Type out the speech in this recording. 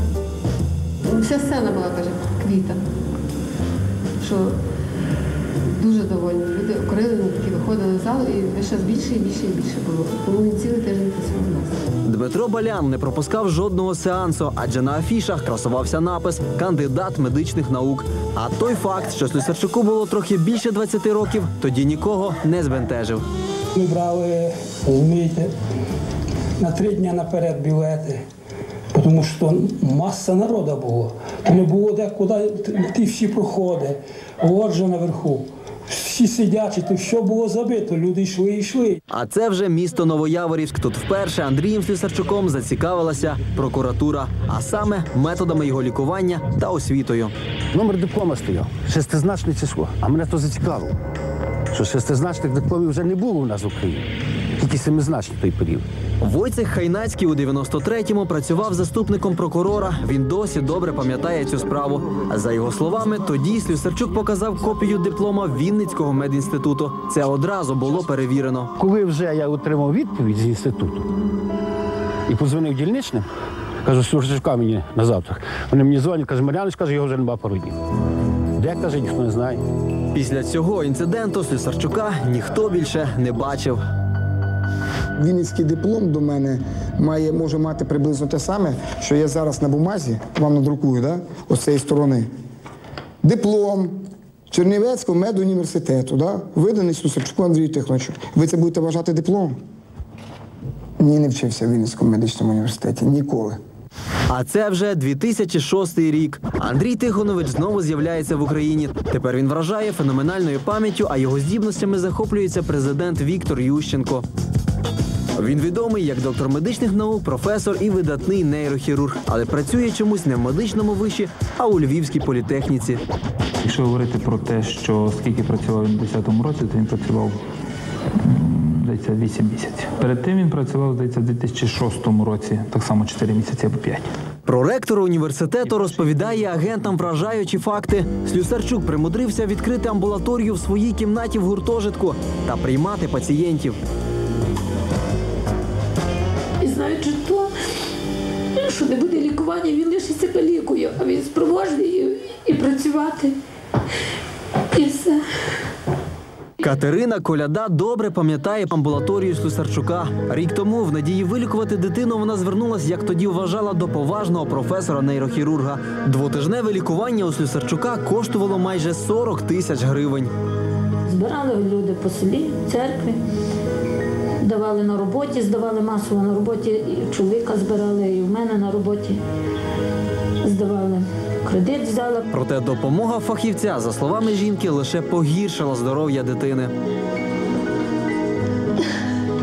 Вся сцена була, каже, квіта. Що дуже довольні. Люди окрилені такі виходили з залу і лише більше і більше і більше було. Тому він цілий тиждень працював у нас. Дмитро Балян не пропускав жодного сеансу, адже на афішах красувався напис кандидат медичних наук. А той факт, що Слюсарчуку було трохи більше 20 років, тоді нікого не збентежив. Ми брали, розумієте, на три дні наперед білети, тому що маса народу було. То не було де куди ті всі проходи. От же наверху. Всі сидячі, то що було забито, люди йшли і йшли. А це вже місто Новояворівськ. Тут вперше Андрієм Слісарчуком зацікавилася прокуратура, а саме методами його лікування та освітою. Номер диплома стояв, шестизначне число. А мене то зацікавило, що шестизначних дипломів вже не було у нас в Україні, тільки семизначний той період. Войцех Хайнацький у 93-му працював заступником прокурора. Він досі добре пам'ятає цю справу. За його словами, тоді Слюсарчук показав копію диплома Вінницького медінституту. Це одразу було перевірено. Коли вже я отримав відповідь з інституту і подзвонив дільничним, кажу, Суржичка мені на завтра. Вони мені дзвонять, каже, Мар'янович, каже, його вже нема пару днів. Де, каже, ніхто не знає. Після цього інциденту Слюсарчука ніхто більше не бачив. Вінницький диплом до мене має, може мати приблизно те саме, що я зараз на бумазі вам надрукую, да? ось цієї сторони. Диплом Чернівецького медуніверситету, да? виданий Сусарчуку Андрію Тихоновичу. Ви це будете вважати диплом? Ні, не вчився в Вінницькому медичному університеті. Ніколи. А це вже 2006 рік. Андрій Тихонович знову з'являється в Україні. Тепер він вражає феноменальною пам'яттю, а його здібностями захоплюється президент Віктор Ющенко. Він відомий як доктор медичних наук, професор і видатний нейрохірург, але працює чомусь не в медичному виші, а у Львівській політехніці. Якщо говорити про те, що скільки працював він у 2010 році, то він працював здається 8 місяців. Перед тим він працював, здається, в 2006 році, так само 4 місяці або 5. Проректор університету розповідає агентам вражаючі факти. Слюсарчук примудрився відкрити амбулаторію в своїй кімнаті в гуртожитку та приймати пацієнтів. Знаючи то, що не буде лікування, він лишиться калікою, а він спроможний і працювати. І все. Катерина Коляда добре пам'ятає амбулаторію Слюсарчука. Рік тому в надії вилікувати дитину вона звернулася, як тоді вважала, до поважного професора нейрохірурга. Двотижневе лікування у Слюсарчука коштувало майже 40 тисяч гривень. Збирали люди по селі, церкві, давали на роботі, здавали масово на роботі, і чоловіка збирали, і в мене на роботі здавали. Кредит взяла. Проте допомога фахівця, за словами жінки, лише погіршила здоров'я дитини.